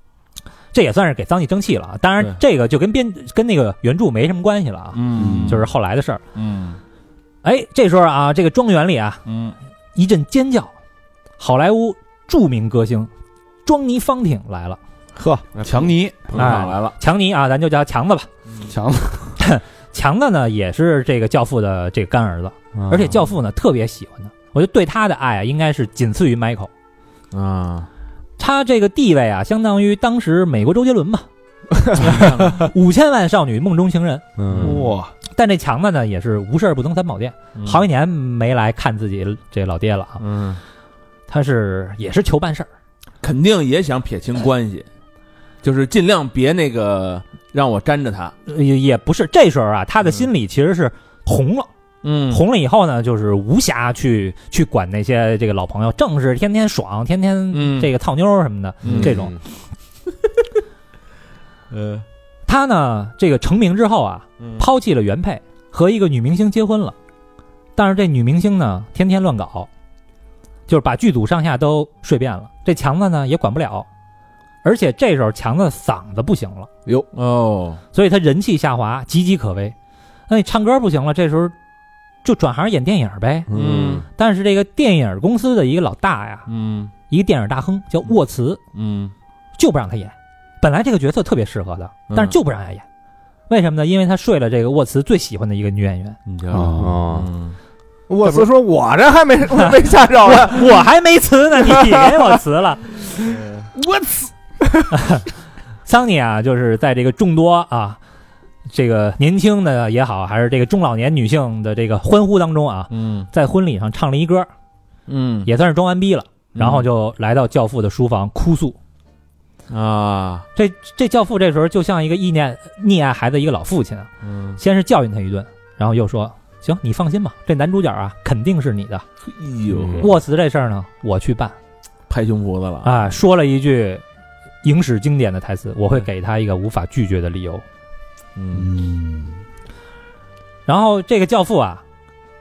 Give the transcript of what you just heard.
这也算是给桑尼争气了啊。当然，这个就跟编跟那个原著没什么关系了啊，嗯，就是后来的事儿。嗯哎，这时候啊，这个庄园里啊，嗯一阵尖叫，好莱坞著名歌星庄尼·方挺来了。呵，嗯哎强尼捧场来了，强尼啊，咱就叫强子吧。强子 强子呢，也是这个教父的这个干儿子，哎嗯而且教父呢特别喜欢他，我觉得对他的爱啊，应该是仅次于 Michael。啊，他这个地位啊，相当于当时美国周 杰伦吧，五千万少女梦中情人。嗯哇，但这强子呢，也是无事儿不登三宝殿，好几年没来看自己这老爹了啊。嗯，他是也是求办事儿，肯定也想撇清关系，就是尽量别那个让我粘着他，也呃也不是这时候啊，他的心里其实是红了，嗯红了以后呢，就是无暇去去管那些这个老朋友，正是天天爽，天天嗯这个泡妞儿什么的、嗯这种。 呃，他呢，这个成名之后啊，嗯抛弃了原配，和一个女明星结婚了。但是这女明星呢，天天乱搞，就是把剧组上下都睡遍了。这强子呢也管不了，而且这时候强子嗓子不行了，哦，所以他人气下滑，岌岌可危。那你唱歌不行了，这时候就转行演电影呗。嗯但是这个电影公司的一个老大呀，嗯一个电影大亨叫沃茨，嗯就不让他演。本来这个角色特别适合他，嗯但是就不让他演。为什么呢？因为他睡了这个沃茨最喜欢的一个女演员。你瞧啊，哦，嗯我是说，我这还没没下手呢，嗯我还没辞呢，你 给我辞了，我操！ 桑尼啊，就是在这个众多啊，这个年轻的也好，还是这个中老年女性的这个欢呼当中啊，嗯在婚礼上唱了一歌，嗯也算是装完逼了，然后就来到教父的书房哭诉。啊，这这教父这时候就像一个意念溺爱孩子一个老父亲啊，嗯，先是教训他一顿，然后又说：“行，你放心吧，这男主角啊肯定是你的。哎呦，沃茨这事儿呢，我去办。”拍胸脯子了，啊，说了一句影史经典的台词，我会给他一个无法拒绝的理由。嗯嗯，然后这个教父啊，